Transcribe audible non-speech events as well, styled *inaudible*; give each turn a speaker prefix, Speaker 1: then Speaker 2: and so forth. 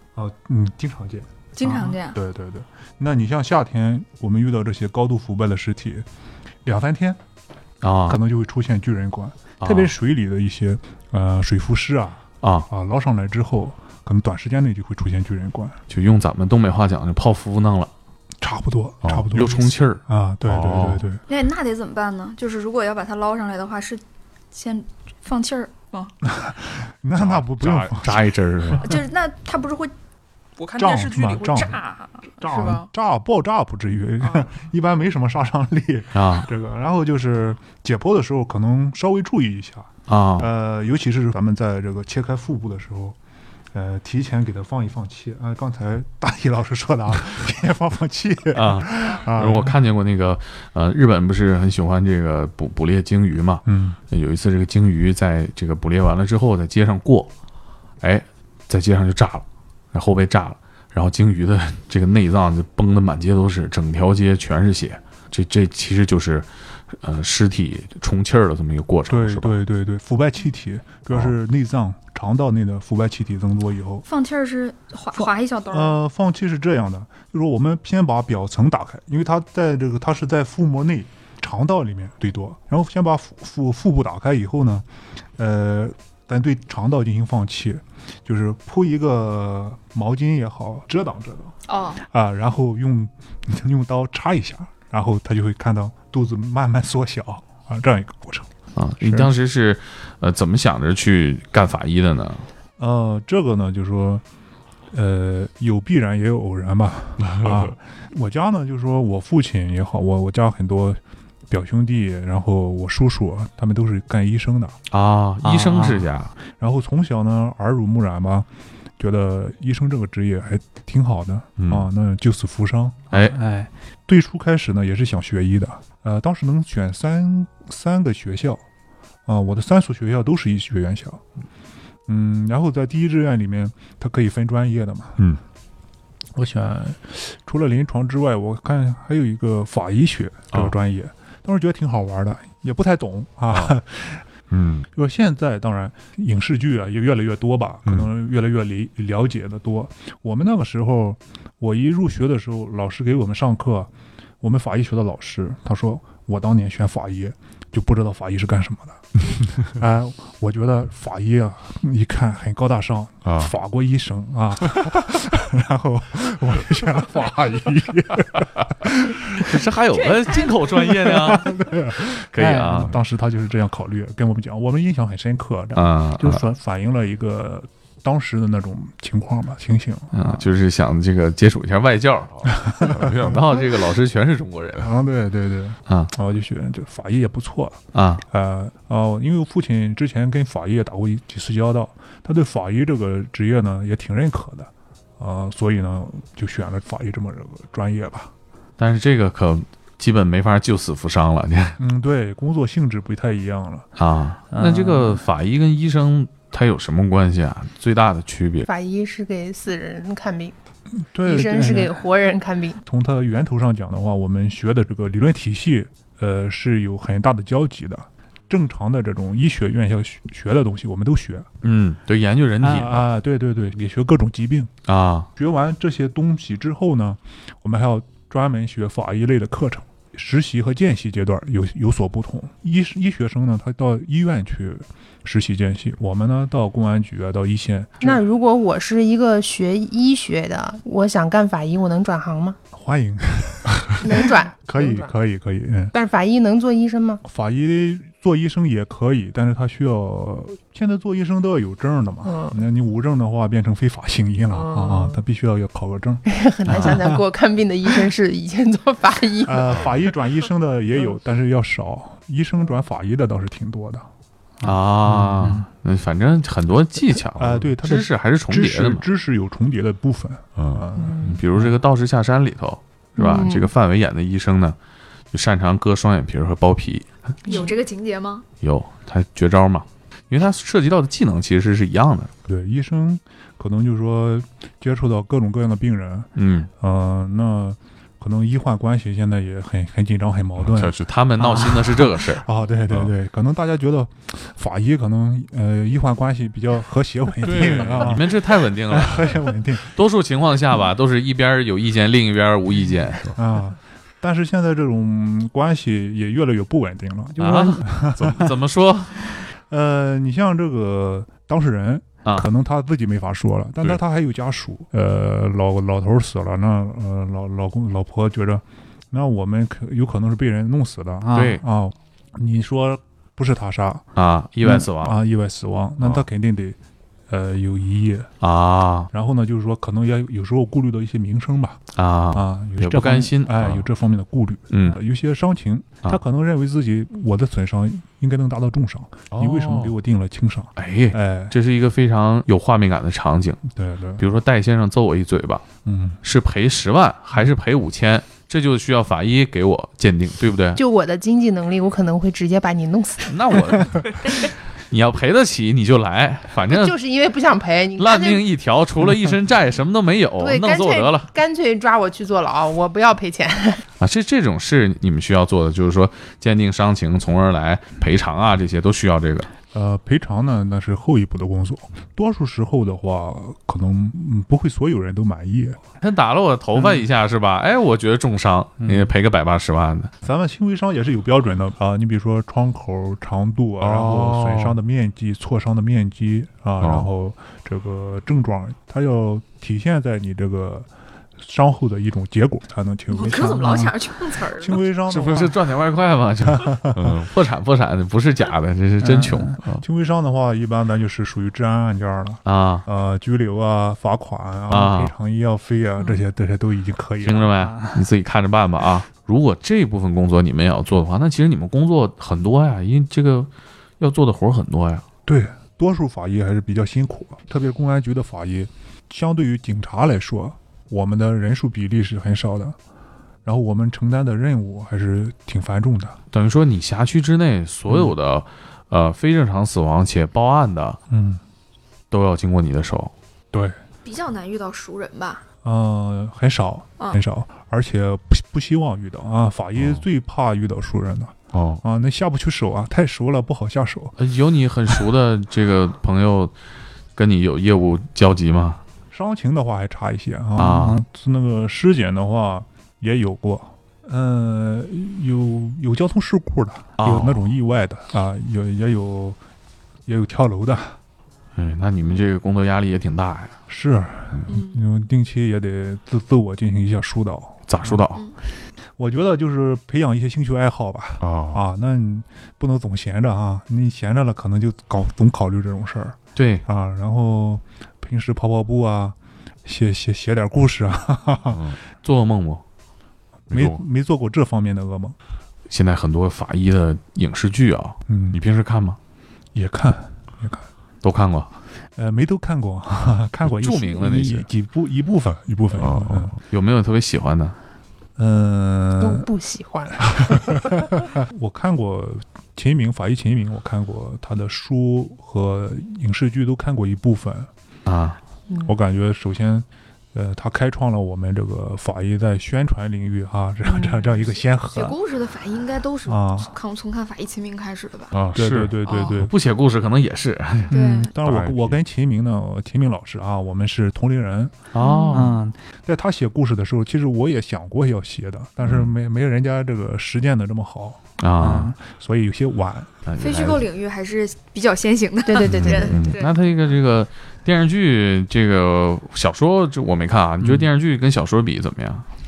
Speaker 1: 哦，嗯，经常见。啊
Speaker 2: 经常见。
Speaker 1: 对对对，那你像夏天，我们遇到这些高度腐败的尸体，两三天
Speaker 3: 啊
Speaker 1: 可能就会出现巨人观，
Speaker 3: 啊
Speaker 1: 特别是水里的一些呃水浮尸啊
Speaker 3: 啊，
Speaker 1: 啊捞上来之后，可能短时间内就会出现巨人观，
Speaker 3: 就用咱们东北话讲，就泡芙弄了。
Speaker 1: 差不多，差不多。
Speaker 3: 哦又充气儿
Speaker 1: 啊，对
Speaker 3: 哦
Speaker 1: 对对对，
Speaker 2: 那那得怎么办呢？就是如果要把它捞上来的话，是先放气儿吗？
Speaker 1: 那那不不用
Speaker 3: 扎扎一针儿是吧？
Speaker 2: 就是那它不是会？我看
Speaker 1: 胀
Speaker 2: 电视剧里
Speaker 1: 是吧
Speaker 2: 会
Speaker 1: 胀
Speaker 2: 炸，是
Speaker 1: 炸
Speaker 2: 吧？啊
Speaker 1: 炸爆炸不至于， *laughs* 一般没什么杀伤力。
Speaker 3: 啊
Speaker 1: 这个，然后就是解剖的时候可能稍微注意一下，
Speaker 3: 啊
Speaker 1: *laughs* 呃，尤其是咱们在这个切开腹部的时候，呃，提前给它放一放气啊。刚才大体老师说
Speaker 3: *laughs*
Speaker 1: 的啊，提前放放气
Speaker 3: 啊！
Speaker 1: 啊。
Speaker 3: 我看见过那个，呃，日本不是很喜欢这个捕捕猎鲸鱼嘛？
Speaker 1: 嗯，
Speaker 3: 有一次，这个鲸鱼在这个捕猎完了之后，在街上过，哎，在街上就炸了，然后被炸了，然后鲸鱼的这个内脏就崩得满街都是，整条街全是血这这其实就是，呃，尸体充气儿的这么一个哦过程，
Speaker 1: 对
Speaker 3: 是吧？
Speaker 1: 对对对，腐败气体，主要是内脏、肠道内的腐败气体增多以后，
Speaker 2: 放气儿是划
Speaker 1: 放
Speaker 2: 划一小刀儿，
Speaker 1: 呃，放气是这样的，就是我们先把表层打开，因为它在这个它是在腹膜内肠道里面最多，然后先把腹腹腹部打开以后呢，呃，咱对肠道进行放气，就是铺一个毛巾也好，遮挡遮挡
Speaker 2: 哦，
Speaker 1: 啊，然后用 *laughs* 用刀插一下，然后它就会看到肚子慢慢缩小啊，这样一个过程。
Speaker 3: 啊，你
Speaker 1: 是
Speaker 3: 当时是，呃，怎么想着去干法医的呢？
Speaker 1: 呃，这个呢，就是说，呃，有必然也有偶然吧。啊，我家呢，就是说我父亲也好，我我家很多表兄弟，然后我叔叔，他们都是干医生的。
Speaker 3: 啊，医生世家，
Speaker 1: 然后从小呢，耳濡目染吧，觉得医生这个职业还挺好的、
Speaker 3: 嗯
Speaker 1: 啊，那救死扶伤。
Speaker 3: 哎，
Speaker 4: 哎，
Speaker 1: 最初开始呢，也是想学医的，呃，当时能选三三个学校，啊、我的三所学校都是医学院校，嗯，然后在第一志愿里面，它可以分专业的嘛，
Speaker 3: 嗯，
Speaker 1: 我选除了临床之外，我看还有一个法医学这个
Speaker 3: 哦
Speaker 1: 专业，当时觉得挺好玩的，也不太懂啊，
Speaker 3: 嗯
Speaker 1: 就是现在，当然影视剧啊也越来越多吧，可
Speaker 3: 嗯
Speaker 1: 能越来越理了解的多。我们那个时候，我一入学的时候，老师给我们上课，我们法医学的老师他说，我当年选法医就不知道法医是干什么
Speaker 3: *laughs*
Speaker 1: 的，哎，我觉得法医啊，一看很高大上，
Speaker 3: 啊，
Speaker 1: 法国医生
Speaker 3: *laughs*
Speaker 1: 啊，然后我就选了法医，
Speaker 4: 可是还有个进口专业的
Speaker 3: *laughs*
Speaker 4: 啊，
Speaker 3: *laughs* 可以啊
Speaker 1: 哎，当时他就是这样考虑，跟我们讲，我们印象很深刻，
Speaker 3: 啊啊
Speaker 1: 就反反映了一个当时的那种情况吧，情形
Speaker 3: 啊，就是想这个接触一下外教， *laughs* 啊没想到这个老师全是中国人
Speaker 1: 啊，对对对，
Speaker 3: 啊
Speaker 1: 然后就学就法医也不错，
Speaker 3: 啊，
Speaker 1: 呃哦，因为我父亲之前跟法医也打过一几次交道，他对法医这个职业呢也挺认可的，啊、所以呢就选了法医这么个专业吧。
Speaker 3: 但是这个可基本没法救死扶伤了，这
Speaker 1: 嗯，对，工作性质不太一样了。
Speaker 3: 啊，那这个法医跟医生他有什么关系啊？最大的区别
Speaker 5: 法医是给死人看病，
Speaker 1: 对，
Speaker 5: 医生
Speaker 1: 对
Speaker 5: 是
Speaker 1: 对
Speaker 5: 给活人看病。
Speaker 1: 从它源头上讲的话，我们学的这个理论体系，呃，是有很大的交集的。正常的这种医学院校学学的东西，我们都学
Speaker 3: 嗯，对，研究人体
Speaker 1: 啊啊，对对对，也学各种疾病。
Speaker 3: 啊，
Speaker 1: 学完这些东西之后呢，我们还要专门学法医类的课程。实习和见习阶段有有所不同，医医学生呢，他到医院去实习见习，我们呢到公安局啊，到一线。
Speaker 5: 那如果我是一个学医学的，我想干法医，我能转行
Speaker 1: *laughs*
Speaker 5: 吗？
Speaker 1: 欢迎，
Speaker 5: 能转，
Speaker 1: 可以
Speaker 5: 能转
Speaker 1: 可以可以，嗯。
Speaker 5: 但是法医能做医生
Speaker 1: *laughs*
Speaker 5: 吗？
Speaker 1: 法医做医生也可以，但是他需要现在做医生都要有证的嘛。
Speaker 5: 嗯，
Speaker 1: 那你无证的话，变成非法行医了、啊
Speaker 5: 哦！
Speaker 1: 他必须要要考个证。
Speaker 5: 很难想象给我看病的医生是以前做法
Speaker 1: *laughs*
Speaker 5: 医。
Speaker 3: *laughs*
Speaker 1: 呃，法医转医生的也
Speaker 3: 嗯
Speaker 1: 有，但是要少。医生转法医的倒是挺多的。
Speaker 3: 啊，那反正很多技巧
Speaker 1: 啊对它的
Speaker 3: 知识还是重
Speaker 1: 知
Speaker 3: 叠的
Speaker 1: 识
Speaker 3: 嘛。
Speaker 1: 知识有重叠的部分
Speaker 3: 嗯，
Speaker 1: 啊。
Speaker 5: 嗯
Speaker 3: 比如这个《道士下山》里头是吧？
Speaker 5: 嗯
Speaker 3: 这个范伟演的医生呢，就擅长割双眼皮儿和包皮，
Speaker 2: 有这个情节吗？
Speaker 3: 有他绝招嘛，因为他涉及到的技能其实是一样的。
Speaker 1: 对，医生可能就是说接触到各种各样的病人，
Speaker 3: 嗯，
Speaker 1: 呃，那可能医患关系现在也很很紧张、很矛盾。
Speaker 3: 就是他们闹心的是这个事儿。
Speaker 1: 啊，对对
Speaker 3: 嗯
Speaker 1: 对，可能大家觉得法医可能呃医患关系比较和谐稳定啊，
Speaker 3: 你们这太稳定了，
Speaker 1: 和谐稳定
Speaker 3: 多数情况
Speaker 1: *laughs*
Speaker 3: 下吧，都是一边儿有意见，另一边儿无意见。
Speaker 1: 啊。但是现在这种关系也越来越不稳定了，就是说，
Speaker 3: 啊，怎么怎么说
Speaker 1: 呃，你像这个当事人
Speaker 3: 啊
Speaker 1: 可能他自己没法说了，但他
Speaker 3: 对
Speaker 1: 他还有家属，呃，老老头儿死了，那呃老老公老婆觉着，那我们可有可能是被人弄死的啊
Speaker 4: 啊
Speaker 3: 对
Speaker 1: 啊，你说不是他杀，
Speaker 3: 啊？意外死亡
Speaker 1: 啊，意外死亡，那
Speaker 3: 啊
Speaker 1: 他肯定得。呃，有疑义，
Speaker 3: 啊
Speaker 1: 然后呢，就是说可能也有时候顾虑到一些民生吧，
Speaker 3: 啊！
Speaker 1: 啊，
Speaker 3: 也
Speaker 1: 有
Speaker 3: 不
Speaker 1: 这方面
Speaker 3: 甘心
Speaker 1: 哎
Speaker 3: 啊，
Speaker 1: 有这方面的顾虑，
Speaker 3: 嗯
Speaker 1: 呃有些伤情，
Speaker 3: 啊
Speaker 1: 他可能认为自己我的损伤应该能达到重伤，
Speaker 3: 哦
Speaker 1: 你为什么给我定了轻伤？
Speaker 3: 哎，
Speaker 1: 哎，
Speaker 3: 这是一个非常有画面感的场景。
Speaker 1: 对对，
Speaker 3: 比如说戴先生揍我一嘴巴，
Speaker 1: 嗯，
Speaker 3: 是赔十万还是赔五千？这就需要法医给我鉴定，对不对？
Speaker 5: *laughs* 就我的经济能力，我可能会直接把你弄死。
Speaker 3: 那我你要赔得起你就来，反正
Speaker 5: 就是因为不想赔你
Speaker 3: 烂
Speaker 5: 干脆
Speaker 3: 命一条，除了一身债什么都没有，
Speaker 5: 对，
Speaker 3: 弄
Speaker 5: 干
Speaker 3: 死我
Speaker 5: 脆
Speaker 3: 得了
Speaker 5: 干脆抓我去坐牢，我不要赔钱。
Speaker 3: 啊！这这种事你们需要做的就是说鉴定伤情，从而来赔偿啊，这些都需要这个。
Speaker 1: 呃，赔偿呢，那是后一步的工作。多数时候的话，可能、嗯、不会所有人都满意。
Speaker 3: 他打了我头发一下、是
Speaker 5: 嗯
Speaker 3: 吧？哎，我觉得重伤，
Speaker 4: 嗯
Speaker 3: 你赔个百八十万的，
Speaker 1: 咱们轻微伤也是有标准的啊，你比如说窗口长度啊，然后
Speaker 3: 哦
Speaker 1: 损伤的面积、挫伤的面积啊，然后这个症状，它要体现在你这个伤后的一种结果才能轻
Speaker 2: 我
Speaker 1: 微
Speaker 2: 哥
Speaker 1: 伤。
Speaker 2: 哦怎么老想着碰瓷儿
Speaker 1: 轻
Speaker 2: 呢？
Speaker 1: 微
Speaker 5: 嗯
Speaker 1: 伤的
Speaker 3: 这
Speaker 1: 话
Speaker 3: 不是赚点外快吗？就嗯，破产破产不是假的，这是真穷
Speaker 5: 嗯
Speaker 3: 啊
Speaker 1: 轻微伤的话，一般咱就是属于治安案件了。
Speaker 3: 啊！
Speaker 1: 呃，拘留啊、罚款
Speaker 3: 啊
Speaker 1: 啊、赔偿医药费啊，这些这些都已经可以
Speaker 3: 听
Speaker 1: 了。
Speaker 3: 着没？你自己看着办吧啊！如果这部分工作你们也要做的话，那其实你们工作很多呀，因为这个要做的活儿很多呀。
Speaker 1: 对，多数法医还是比较辛苦，特别公安局的法医，相对于警察来说，我们的人数比例是很少的，然后我们承担的任务还是挺繁重的。
Speaker 3: 等于说你辖区之内所有的、呃非正常死亡且报案的
Speaker 1: 嗯，
Speaker 3: 都要经过你的手。
Speaker 2: 比较难遇到熟人吧？
Speaker 1: 呃，很少，
Speaker 2: 啊
Speaker 1: 很少，而且不不希望遇到啊。法医
Speaker 3: 哦
Speaker 1: 最怕遇到熟人了
Speaker 3: 哦，
Speaker 1: 啊，那下不去手啊，太熟了不好下手。
Speaker 3: 呃有你很熟的这个朋友跟你有业务交集吗？
Speaker 1: 伤情的话还差一些啊，
Speaker 3: 啊
Speaker 1: 是那个尸检的话也有过，呃，有有交通事故的，
Speaker 3: 哦
Speaker 1: 有那种意外的啊，有也有也有跳楼的，
Speaker 3: 哎，那你们这个工作压力也挺大呀。
Speaker 1: 是，
Speaker 2: 嗯，
Speaker 1: 嗯，定期也得自自我进行一下疏导。
Speaker 3: 咋疏导？
Speaker 1: 我觉得就是培养一些兴趣爱好吧，
Speaker 3: 哦，
Speaker 1: 啊，那你不能总闲着啊，你闲着了可能就搞总考虑这种事儿
Speaker 3: 对，
Speaker 1: 啊，然后平时跑跑步啊，写写写点故事啊，
Speaker 3: 嗯做噩梦不？
Speaker 1: 没
Speaker 3: 做过
Speaker 1: 没做过这方面的噩梦，
Speaker 3: 现在很多法医的影视剧啊，
Speaker 1: 嗯
Speaker 3: 你，平时看吗？
Speaker 1: 也看，
Speaker 3: 都看过。
Speaker 1: 呃，没都看过， *laughs* 哈哈看过一
Speaker 3: 著
Speaker 1: 些
Speaker 3: 名的那
Speaker 1: 一
Speaker 3: 些
Speaker 1: 几部一部分一部分，
Speaker 3: 哦，有没有特别喜欢的？
Speaker 1: 嗯，
Speaker 5: 都
Speaker 1: 呃
Speaker 5: 不喜欢，
Speaker 1: 我看过秦明法医秦明，我看过他的书和影视剧都看过一部分，
Speaker 3: 啊，
Speaker 1: 我感觉首先。呃，他开创了我们这个法医在宣传领域哈、这样这样这样一个先河
Speaker 2: 写故事的法医应该都是
Speaker 1: 啊，
Speaker 2: 看从看法医秦明开始的吧？
Speaker 3: 啊
Speaker 1: 对对对对
Speaker 2: 哦
Speaker 1: 对，
Speaker 3: 不写故事可能也是
Speaker 1: 嗯
Speaker 2: 对，
Speaker 1: 当然
Speaker 3: 大
Speaker 1: 我我跟秦明呢，秦明老师啊，我们是同龄人，
Speaker 3: 哦，
Speaker 4: 嗯，
Speaker 1: 在他写故事的时候，其实我也想过要写的，但是
Speaker 3: 嗯
Speaker 1: 没没人家这个实践的这么好，嗯
Speaker 3: 啊，
Speaker 1: 所以有些晚。
Speaker 3: 那
Speaker 2: 非
Speaker 3: 原来
Speaker 2: 虚构领域还是比较先行的。
Speaker 5: 对对对对对，
Speaker 3: 嗯
Speaker 2: 对
Speaker 3: 那他这个这个电视剧、这个小说，这我没看啊。你觉得电视剧跟小说比怎么样？